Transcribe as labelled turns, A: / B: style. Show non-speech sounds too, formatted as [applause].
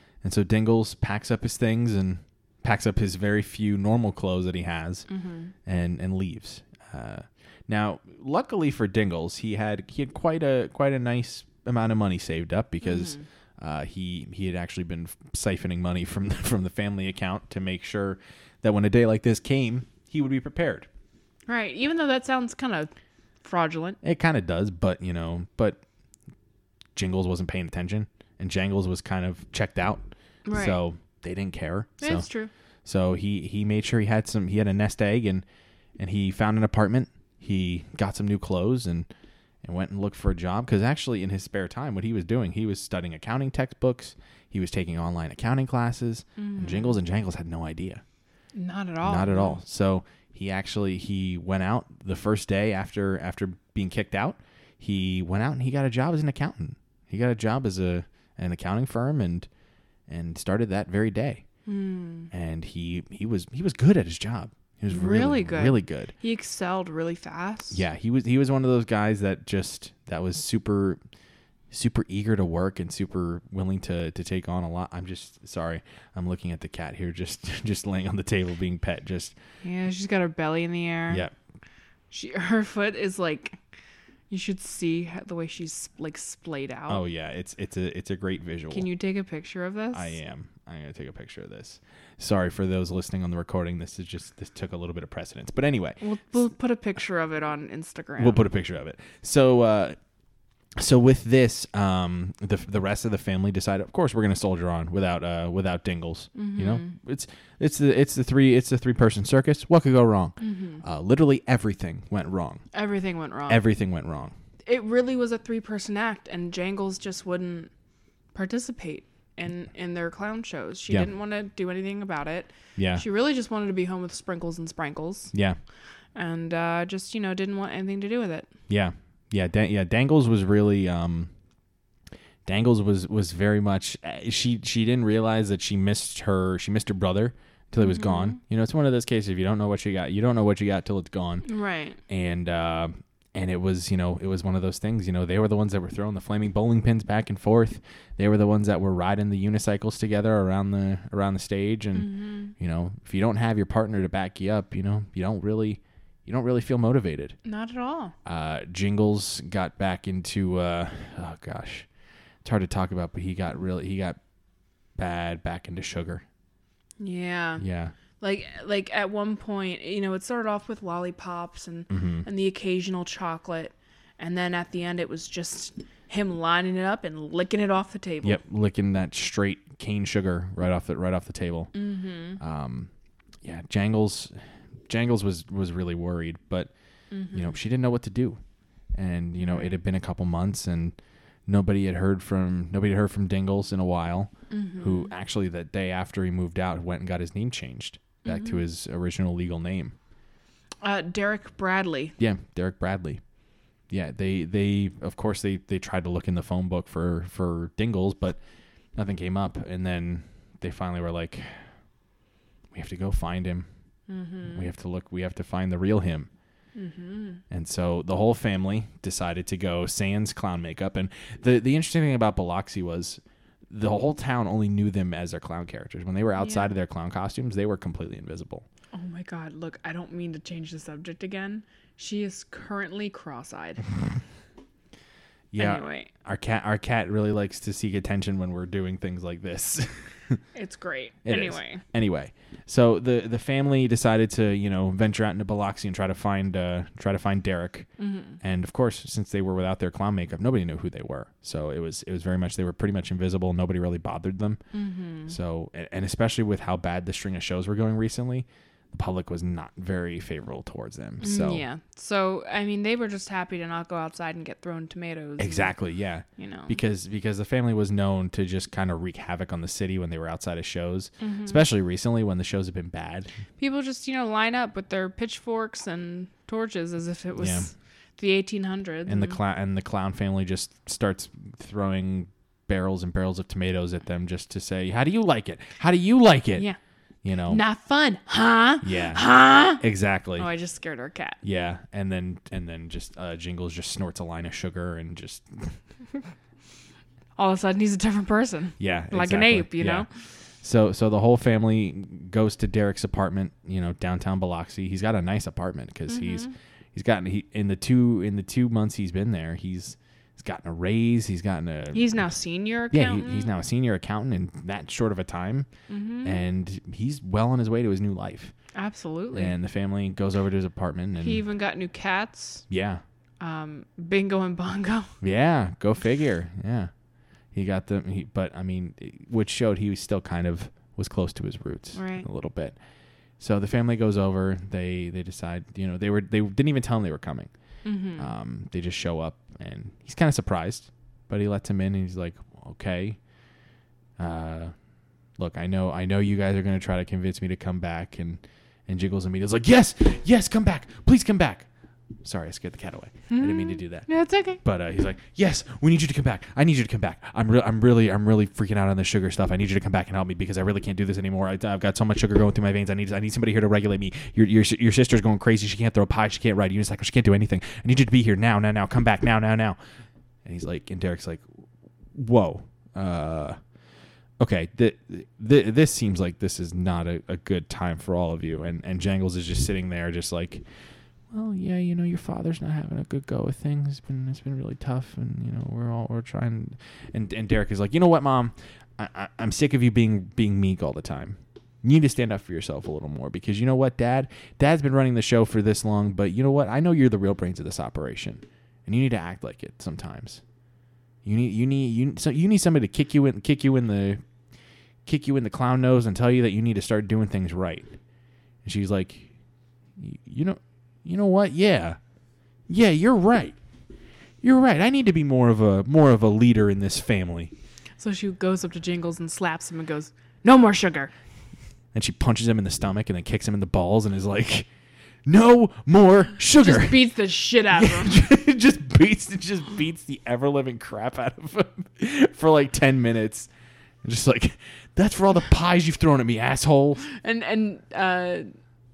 A: and so Dingles packs up his things and packs up his very few normal clothes that he has and and leaves. Uh, now, luckily for Dingles, he had he had quite a quite a nice amount of money saved up because uh, he he had actually been siphoning money from [laughs] the, from the family account to make sure that when a day like this came, he would be prepared.
B: Right. Even though that sounds kind of fraudulent.
A: It kind of does, but you know, but Jingles wasn't paying attention, and Jangles was kind of checked out,
B: Right.
A: so they didn't care.
B: That's
A: so,
B: true.
A: so he he made sure he had some he had a nest egg and and he found an apartment. He got some new clothes and and went and looked for a job because actually in his spare time, what he was doing, he was studying accounting textbooks. He was taking online accounting classes,
B: Mm.
A: and Jingles and Jangles had no idea.
B: Not at all.
A: Not at all. So he actually he went out the first day after after being kicked out. He went out and he got a job as an accountant. He got a job as a an accounting firm and and started that very day.
B: Hmm.
A: And he he was he was good at his job. He was really,
B: Really good.
A: Really good.
B: He excelled really fast.
A: Yeah, he was he was one of those guys that just that was super super eager to work and super willing to to take on a lot. I'm just sorry. I'm looking at the cat here just [laughs] just laying on the table being pet just
B: Yeah, she's got her belly in the air.
A: yeah.
B: She her foot is like you should see how, the way she's like splayed out.
A: Oh yeah, it's it's a it's a great visual.
B: Can you take a picture of this?
A: I am. I'm gonna take a picture of this. Sorry for those listening on the recording. This is just this took a little bit of precedence, but anyway,
B: We'll, we'll put a picture of it on Instagram.
A: we'll put a picture of it. So uh, so with this, um, the the rest of the family decided. Of course, we're gonna soldier on without uh without Dingles. You know,
B: Mm-hmm.
A: it's it's the it's the three it's the three person circus. What could go wrong?
B: Mm-hmm.
A: Uh, literally everything went wrong.
B: Everything went wrong.
A: Everything went wrong.
B: it really was a three person act, and Jangles just wouldn't participate and and their clown shows. She
A: Yeah.
B: didn't want to do anything about it.
A: Yeah.
B: She really just wanted to be home with sprinkles and sprinkles,
A: yeah.
B: and uh, just you know didn't want anything to do with it.
A: Yeah, yeah, Dan- yeah. Dangles was really, um, Dangles was was very much. eh, She she didn't realize that she missed her she missed her brother till he was gone. You know, it's one of those cases. If you don't know what you got, you don't know what you got till it's gone.
B: Right.
A: And uh, and it was you know it was one of those things. You know, they were the ones that were throwing the flaming bowling pins back and forth. They were the ones that were riding the unicycles together around the around the stage. And you know, if you don't have your partner to back you up, you know, you don't really you don't really feel motivated
B: Not at all.
A: uh, Jingles got back into uh, oh gosh, it's hard to talk about, but he got really he got bad back into sugar.
B: Yeah.
A: Yeah,
B: Like like at one point, you know, it started off with lollipops and
A: Mm-hmm.
B: and the occasional chocolate, and then at the end it was just him lining it up and licking it off the table.
A: yep, licking that straight cane sugar right off the right off the table. Mm-hmm. Um, yeah, Jangles, Jangles was was really worried, but you know she didn't know what to do, and you know it had been a couple months and. Nobody had heard from nobody had heard from Dingles in a while, who actually that day after he moved out went and got his name changed back to his original legal name.
B: Uh, Derek Bradley.
A: Yeah, Derek Bradley. Yeah, they they of course they they tried to look in the phone book for for Dingles, but nothing came up, and then they finally were like, "We have to go find him. We have to look. We have to find the real him." And so the whole family decided to go sans clown makeup. And the the interesting thing about Biloxi was the whole town only knew them as their clown characters. When they were outside of their clown costumes, they were completely invisible.
B: Oh my God! Look, I don't mean to change the subject again. She is currently cross-eyed.
A: [laughs] Yeah.
B: Anyway,
A: Our cat, our cat really likes to seek attention when we're doing things like this. [laughs]
B: it's great.
A: It is.
B: anyway.
A: Anyway, so the the family decided to you know venture out into Biloxi and try to find uh, try to find Derek. And of course, since they were without their clown makeup, nobody knew who they were. So it was it was very much they were pretty much invisible. Nobody really bothered them. So a- and especially with how bad the string of shows were going recently, the public was not very favorable towards them. So
B: Mm, Yeah. So I mean, they were just happy to not go outside and get thrown tomatoes. and,
A: exactly, yeah.
B: you know.
A: because because the family was known to just kind of wreak havoc on the city when they were outside of shows,
B: Mm-hmm.
A: especially recently when the shows have been bad.
B: People just you know line up with their pitchforks and torches as if it was
A: Yeah.
B: the 1800s.
A: And the clown and the clown family just starts throwing barrels and barrels of tomatoes at them just to say, "How do you like it? How do you like it?"
B: yeah,
A: you know,
B: not fun, huh?
A: yeah,
B: Huh?
A: exactly.
B: [laughs] Oh, I just scared our cat.
A: yeah, and then and then just uh, Jingles just snorts a line of sugar and just
B: All of a sudden, he's a different person.
A: Yeah,
B: Like an
A: exactly.
B: ape, you know?
A: So so the whole family goes to Derek's apartment, you know, downtown Biloxi. He's got a nice apartment because he's
B: Mm-hmm.
A: he's gotten he in the two in the two months he's been there, he's he's gotten a raise, he's gotten a
B: He's now senior
A: yeah, he,
B: accountant. Mm-hmm.
A: he's now a senior accountant in that short of a time, and he's well on his way to his new life.
B: Absolutely.
A: And the family goes over to his apartment, and
B: he even got new cats,
A: yeah,
B: um, Bingo and Bongo. [laughs]
A: Yeah, go figure. Yeah, he got them. He, but I mean, it- which showed he was still kind of was close to his roots
B: Right.
A: a little bit. So the family goes over. They they decide. You know, they were they didn't even tell him they were coming.
B: Mm-hmm. Mm.
A: Um, they just show up, and he's kind of surprised, but he lets him in, and he's like, okay. Uh, look, I know, I know you guys are gonna try to convince me to come back, and and Jiggles and Meeta's like, yes, yes, come back, please come back. Sorry, I scared the cat away. I didn't mean to
B: Mm.
A: do that.
B: No, it's Hmm. okay.
A: But uh, he's like, "Yes, we need you to come back. I need you to come back. I'm real. I'm really. I'm really freaking out on the sugar stuff. I need you to come back and help me because I really can't do this anymore. I, I've got so much sugar going through my veins. I need. I need somebody here to regulate me. Your your si- your sister's going crazy. She can't throw a pie. She can't ride a unicycle. She can't do anything. I need you to be here now. Now. Now. Come back now. Now. Now." And he's like, and Derek's like, "Whoa, uh, okay. Th- th- this seems like this is not a, a good time for all of you." And and Jangles is just sitting there, just like well, yeah, you know, your father's not having a good go with things. It's been it's been really tough, and you know, we're all we're trying. And and Derek is like, you know what, mom, I, I I'm sick of you being being meek all the time. You need to stand up for yourself a little more because you know what, dad, dad's been running the show for this long, but you know what, I know you're the real brains of this operation, and you need to act like it sometimes. You need you need you so you need somebody to kick you in kick you in the kick you in the clown nose and tell you that you need to start doing things right. And she's like, "Y- you know, you know what? Yeah, yeah, you're right. You're right. I need to be more of a more of a leader in this family.
B: So she goes up to Jingles and slaps him and goes, "No more sugar."
A: And she punches him in the stomach and then kicks him in the balls and is like, "No more sugar."
B: Just beats the shit
A: [laughs]
B: out of him.
A: it just beats it just beats the ever living crap out of him [laughs] for like 10 minutes And just like that's for all the pies you've thrown at me asshole
B: and and uh,